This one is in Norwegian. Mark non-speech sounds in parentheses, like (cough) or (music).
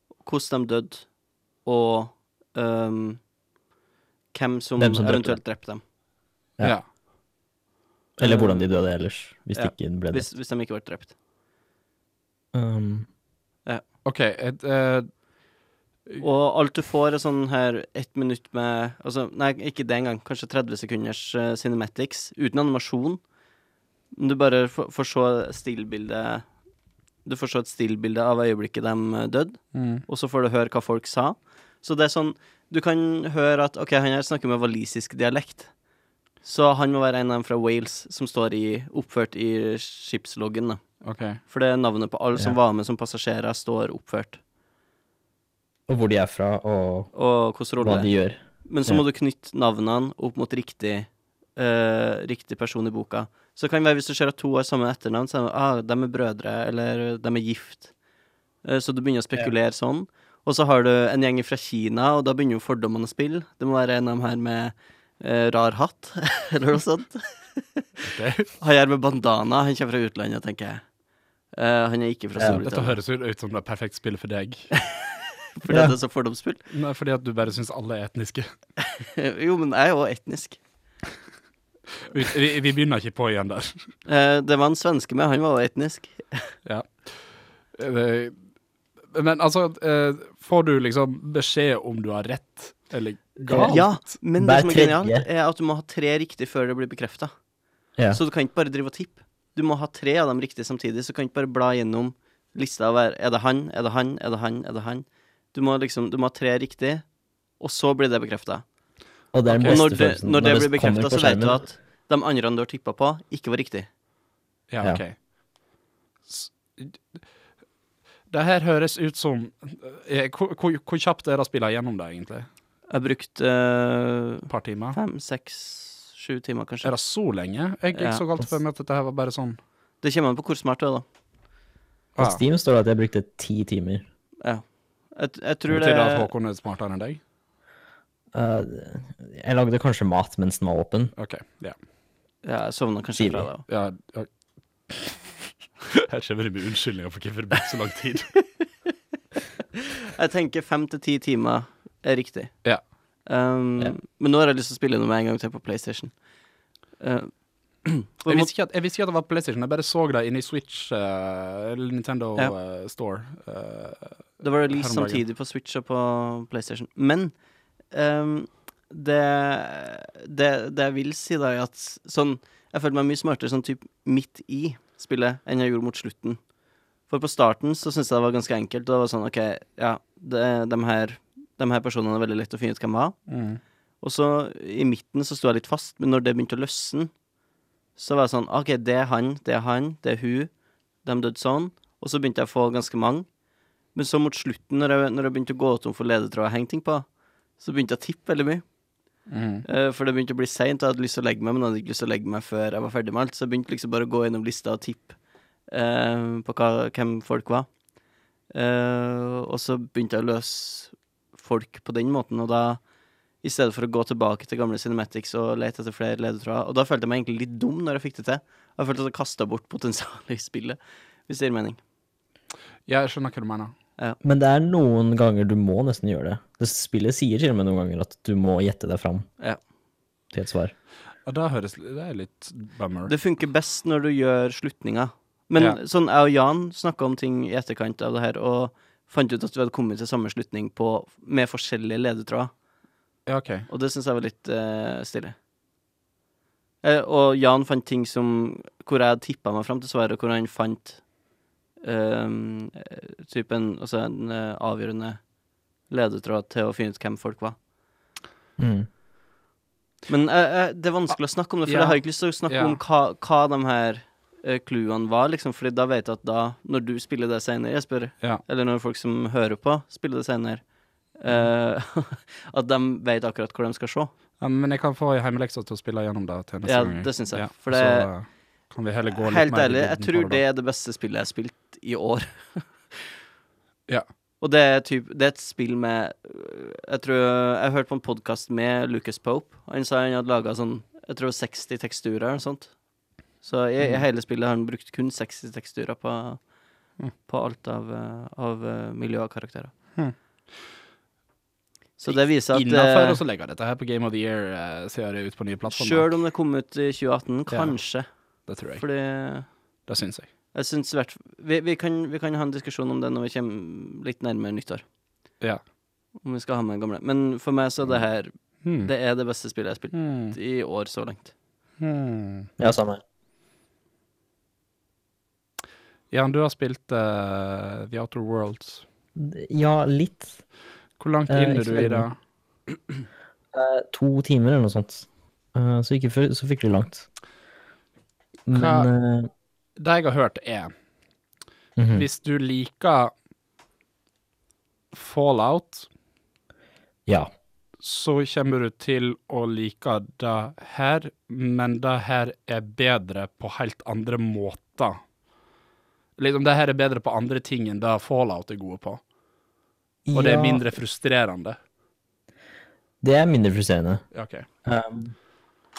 hvordan de døde, og øhm, hvem som, Hvem som drepte eventuelt drepte dem. Ja. (laughs) Ja. Eller hvordan de døde ellers, hvis Ja, det ikke ble det. Hvis, hvis de ikke ble drept. Um, OK. Et, eh, Og alt du får er sånn her ett minutt med altså, Nei, ikke det engang. Kanskje 30 sekunders eh, cinematics uten animasjon. Men du bare får, får se stillbildet Du får se et stillbilde av øyeblikket de døde, og så får du høre hva folk sa. Så det er sånn Du kan høre at OK, han her snakker med walisisk dialekt. Så han må være en av dem fra Wales som står i, oppført i skipsloggen. da. OK. For det er navnet på alle som var med som passasjerer, står oppført. og hvor de er fra, og Og hvordan rolle hva det er. de gjør. Men så må du knytte navnene opp mot riktig, eh, riktig person i boka. Så det kan være hvis du ser at to har samme etternavn, så er det, ah, de er brødre, eller de er gift. Eh, så du begynner å spekulere sånn. Og så har du en gjeng fra Kina, og da begynner jo fordommene å spille. Det må være en av dem her med eh, rar hatt, (laughs) eller noe sånt. Ok. Han her med bandana, han kommer fra utlandet, tenker jeg. Eh, han er ikke fra Ja. Dette Storbritannia, høres jo ut som det er perfekt spill for deg. fordi Ja. det er så fordomsfullt. (laughs) (laughs) Nei, fordi at du bare syns alle er etniske. jo, men jeg er jo etnisk. (laughs) Vi, vi, vi begynner ikke på igjen der. Eh, det var en svenske med, han var jo etnisk. (laughs) Ja. Eh, Men altså, eh, får du liksom beskjed om du har rett eller galt? Ja, men det Hver som er tredje. genialt, er at du må ha tre riktig før det blir bekrefta. Ja. Så du kan ikke bare drive og tippe. Du må ha tre av dem riktig samtidig, så du kan ikke bare bla gjennom lista og være Er det han? Er det han? Er det han? Er det han? Du må liksom Du må ha tre riktig, og så blir det bekrefta. Og det er den beste Og når det, følelsen. når det blir kommer bekrefta, på så vet du skjermen. at de andre du har tippa på, ikke var riktig. Ja, Ja. ok. S- Det her høres ut som eh, Hvor, hvor, hvor kjapt er det å spille gjennom det, egentlig? Jeg brukte Et par timer? fem, seks, sju timer, kanskje. Er det så lenge? Jeg gikk Ja. så galt for meg at dette her var bare sånn Det kommer an på hvor smart du er, da. På ah, Steam står det at jeg brukte ti timer. Ja. Jeg, jeg tror det Betyr det at Håkon er smartere enn deg? Eh, jeg lagde kanskje mat mens den var åpen. OK. Ja. Ja, jeg sovna kanskje fra Tidlig. det òg. ja, ja. (laughs) Her kommer det med unnskyldninger for hvorfor det brukte så lang (laughs) tid. Jeg tenker fem til ti timer er riktig. Ja. Um, Ja. Men nå har jeg lyst til å spille noe med en gang til på PlayStation. Uh, (clears throat) på Jeg en visste, ikke at, jeg visste ikke at det var på PlayStation, jeg bare så det inne i Switch eh, eller Nintendo eh, Store. eh, måte- det var release her om dagen. samtidig på Switch og på PlayStation. Men um, det, det, det jeg vil si, da, er at sånn Jeg følte meg mye smartere sånn typ midt i spillet enn jeg gjorde mot slutten. For på starten så syntes jeg det var ganske enkelt. Og det var sånn, OK, ja, det, de, her, de her personene er veldig lett å finne ut hvem var. Og så i midten så sto jeg litt fast, men når det begynte å løsne, så var jeg sånn OK, det er han, det er han, det er hun. De døde sånn. Og så begynte jeg å få ganske mange. Men så mot slutten, når jeg, når jeg begynte å gå tom for ledetråd å henge ting på, så begynte jeg å tippe veldig mye. mm. Eh, For det begynte å bli seint, og jeg hadde lyst til å legge meg, men jeg hadde ikke lyst til å legge meg før jeg var ferdig med alt. Så jeg begynte liksom bare å gå gjennom lista og tippe eh, på hva, hvem folk var. Eh, og så begynte jeg å løse folk på den måten, og da i stedet for å gå tilbake til gamle Cinematics og lete etter flere ledetråder. Og da følte jeg meg egentlig litt dum når jeg fikk det til. Jeg følte at jeg kasta bort potensialet i spillet, hvis det gir mening. Ja, jeg skjønner hva du mener. Men det er noen ganger du må nesten gjøre det. Det Spillet sier til og med noen ganger at du må gjette deg fram Ja. til et svar. Ja, det, høres, det er litt bummer. Det funker best når du gjør slutninga. Men Ja. sånn, jeg og Jan snakka om ting i etterkant av det her, og fant ut at vi hadde kommet til samme slutning på, med forskjellige ledetråder. Ja, ok. Og det syns jeg var litt eh, stille. Eh, og Jan fant ting som Hvor jeg tippa meg fram til svaret, hvor han fant um, typ en, altså en eh, avgjørende ledetråd til å finne ut hvem folk var. Mm. Men eh, eh, det er vanskelig å snakke om det, for Ja. jeg har ikke lyst til å snakke Ja. om hva, hva de her eh, clouene var, liksom, Fordi da vet jeg at da, når du spiller det senere, Jesper, Ja. eller når folk som hører på, spiller det senere, eh, (laughs) at de vet akkurat hvor de skal se. Ja, men jeg kan få hjemmeleksa til å spille gjennom det til neste Ja, gang. det syns jeg, Ja, for det- så, eh, kan vi heller gå litt Helt mer i ærlig, jeg dybden på tror da. det er det beste spillet jeg har spilt i år. (laughs) Ja. Og det er, typ, det er et spill med øh, Jeg tror Jeg hørte på en podkast med Lucas Pope. Han sa han hadde laga sånn Jeg tror 60 teksturer eller noe sånt. Så i, i hele spillet har han brukt kun 60 teksturer på, Mm. på alt av, øh, av øh, miljø og karakterer. Mm. Så det viser at Innenfor, eh, og så legger jeg dette her på Game of the Year, eh, ser jeg det ut på nye plattformer. Sjøl om det kom ut i 2018, Ja. kanskje. Det tror jeg. Fordi Det syns jeg. Jeg synes hvert, vi, vi, kan, vi kan ha en diskusjon om det når vi kommer litt nærmere nyttår. Ja. Om vi skal ha med den gamle. Men for meg så er det her Hmm. Det er det beste spillet jeg har spilt Hmm. i år så langt. Hmm. Ja, samme. Jan, du har spilt eh, The Outer Worlds. Ja, litt. Hvor langt Eh, inn ikke er du i veldig. det? Eh, to timer eller noe sånt. Eh, så ikke før, så fryktelig langt. Men eh, Det jeg har hørt, er Hmm. mhm. hvis du liker Fallout, Ja. så kommer du til å like det her, men det her er bedre på helt andre måter. Liksom, det her er bedre på andre ting enn det Fallout er gode på, og det Ja, er mindre frustrerende. Det er mindre frustrerende. Ja, ok. Um,